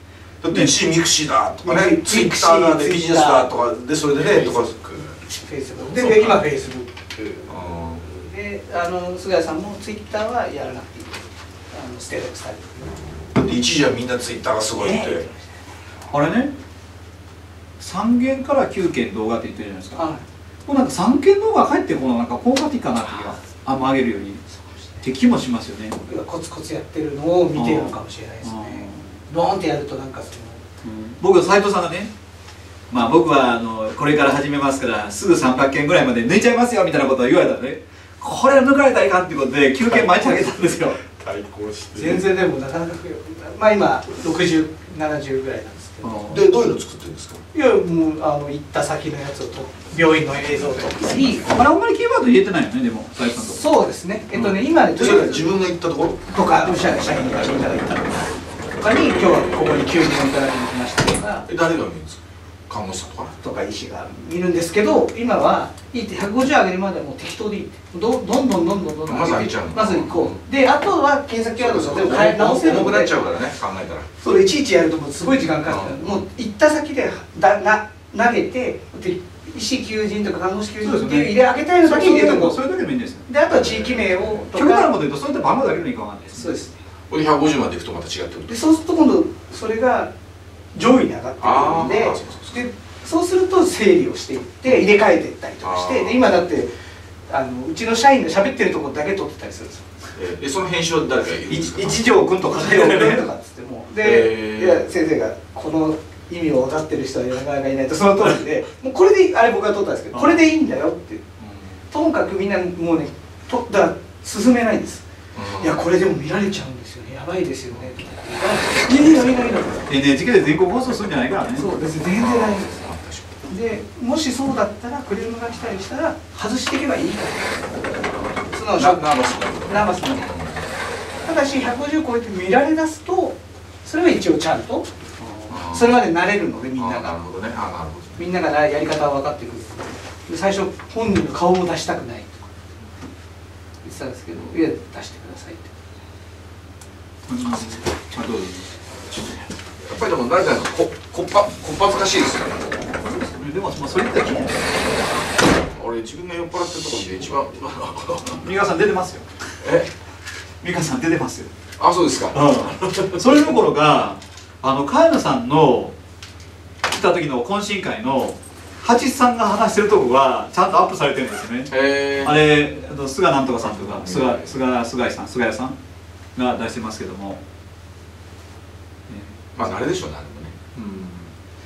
だって一位ミクシーだとかねツイッターだでビジネスだとかでそれでねとかフェイスブックで今フェイスブックであの菅谷さんもツイッターはやらなくていいのスタイルーだって一時はみんなツイッターがすごいって、えあれね3件から9件動画って言ってるじゃないですか。はい。こうなんか3件動画帰ってこのなんか効果的かなって気があんま上げるよりって気もしますよね。僕がコツコツやってるのを見てるのかもしれないですね。ドーンってやるとなんかその僕は斉藤さんがねまあ僕はあのこれから始めますからすぐ300件ぐらいまで抜いちゃいますよみたいなことを言われたらねこれは抜かれたらいかんっていうことで9件毎日上げたんですよ対抗して。全然でもなかなか増えまあ今6070ぐらいなんですけど。でどういうの作ってるんですか？いやもうあの行った先のやつをと病院の映像を撮ったりあれあんまりキーワード言えてないよねでもとそうですね。えっとね、今ねそれから自分が行ったとこ？ろとか社社員がいただいたとか。に今日はここに求人をいただきに来ましたとか。え誰が見るんですか？看護師さんとかとか医師がいるんですけど今はいいって150上げるまではもう適当でいいって。どどんどんどんどんどんどんまず上げちゃうの。まず行こう。であとは検索キーワードを全部変え直せるので。重くなっちゃうからね考えたら。それいちいちやるともうすごい時間かかる、うん。もう行った先でだな投げてで医師求人とか看護師求人っていう入れ上げたいのだけ入れとこそれだけでもいいんですであとは地域名をと極端なこかと言うとそれって番号だけでもいいかわかんないですそうですこれで150までいくとまた違ってくる。でそうすると今度それが上位に上がってくるんでそうすると整理をしていって入れ替えていったりとかしてで今だってあのうちの社員が喋ってるところだけ撮ってたりするんですよ。えその編集は誰かがいるんですか？一条君とかで送るとかっつっても でいや先生がこの意味を分かってる人はなかなかいないとその通りで もうこれでいいあれ僕が撮ったんですけどこれでいいんだよって。ともかくみんなもうねとだから進めないんです。いやこれでも見られちゃうんですよね。やばいですよね。とか言っていいのい。いのいいの NHK で全国放送するんじゃないからね。そう別に全然大丈夫ですでもしそうだったらクレームが来たりしたら外していけばいいから。そのなナーバスナーバスにただし150超えて見られだすとそれは一応ちゃんとそれまで慣れるのでみんなが。あーなるほどね。あーなるほど。みんながやり方は分かってくる。で最初本人の顔も出したくないとか。言ってたんですけどいや出してくださいって。やっぱりでも誰かがここっぱこっぱずかしいですよねでもまあそれって気になる俺自分が酔っ払ってるところで一番美香さん出てますよえ美香さん出てますよ。あそうですか。うん。それどころかあの茅野さんの来た時の懇親会の八さんが話してるとこがちゃんとアップされてるんですよね。えー、あれ菅なんとかさんとか菅菅菅井さん菅谷さんが出してますけども、ねまあ慣れでしょうねあれもね。うん